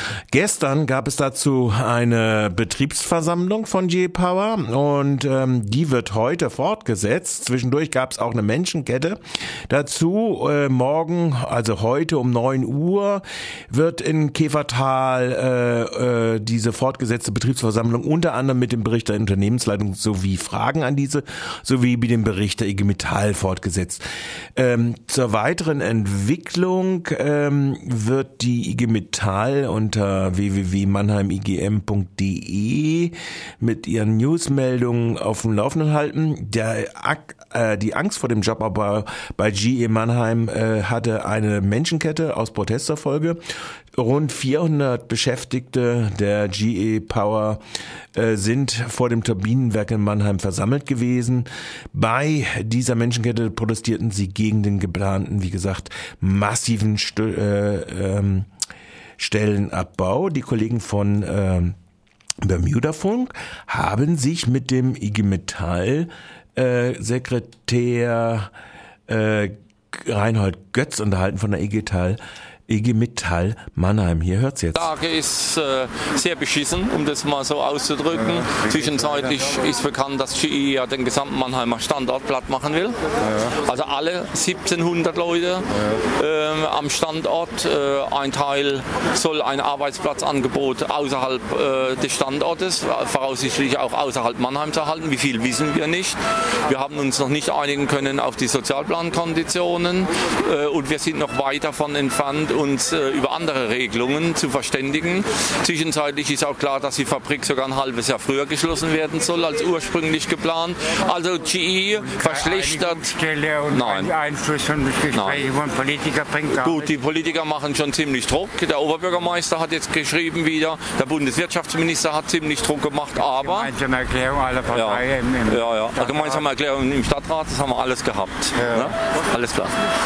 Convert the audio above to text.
Gestern gab es dazu eine Betriebsversammlung von GE Power und ähm, die wird heute fortgesetzt. Zwischendurch gab es auch eine Menschenkette. Dazu äh, morgen, also heute um 9 Uhr wird in Käfertal äh, äh, diese fortgesetzte Betriebsversammlung unter anderem mit dem Bericht der Unternehmensleitung sowie Fragen an diese sowie mit dem Bericht der IG Metall fortgesetzt. Ähm, zur weiteren Entwicklung ähm, wird die IG Metall unter www.mannheimigm.de mit ihren Newsmeldungen auf dem Laufenden halten. Der, äh, die Angst vor dem Jobabbau bei GE Mannheim äh, hatte eine Menschenkette aus Protesterfolge. Rund 400 Beschäftigte der GE Power äh, sind vor dem Turbinenwerk in Mannheim versammelt gewesen. Bei dieser Menschenkette protestierten sie gegen den geplanten, wie gesagt, massiven St äh, ähm, Stellenabbau. Die Kollegen von äh, Bermuda Funk haben sich mit dem IG Metall äh, Sekretär äh, Reinhold Götz unterhalten von der EGTAL IG Metall Mannheim. Hier hört's jetzt. Die Lage ist äh, sehr beschissen, um das mal so auszudrücken. Ja, Zwischenzeitlich ist bekannt, dass GE ja den gesamten Mannheimer Standort platt machen will. Ja. Also alle 1700 Leute äh, am Standort. Äh, ein Teil soll ein Arbeitsplatzangebot außerhalb äh, des Standortes, voraussichtlich auch außerhalb Mannheims erhalten. Wie viel wissen wir nicht. Wir haben uns noch nicht einigen können auf die Sozialplankonditionen äh, und wir sind noch weit davon entfernt, uns äh, über andere Regelungen zu verständigen. Zwischenzeitlich ist auch klar, dass die Fabrik sogar ein halbes Jahr früher geschlossen werden soll als ursprünglich geplant. Also GE verschlechtert. Nein. Einfluss von Gesprächen von Politikern bringt Gut, die Politiker machen schon ziemlich Druck. Der Oberbürgermeister hat jetzt geschrieben wieder, der Bundeswirtschaftsminister hat ziemlich Druck gemacht, aber. Gemeinsame Erklärung aller Parteien ja, im, im Ja, ja. Gemeinsame Erklärung im Stadtrat, das haben wir alles gehabt. Ja. Ne? Alles klar.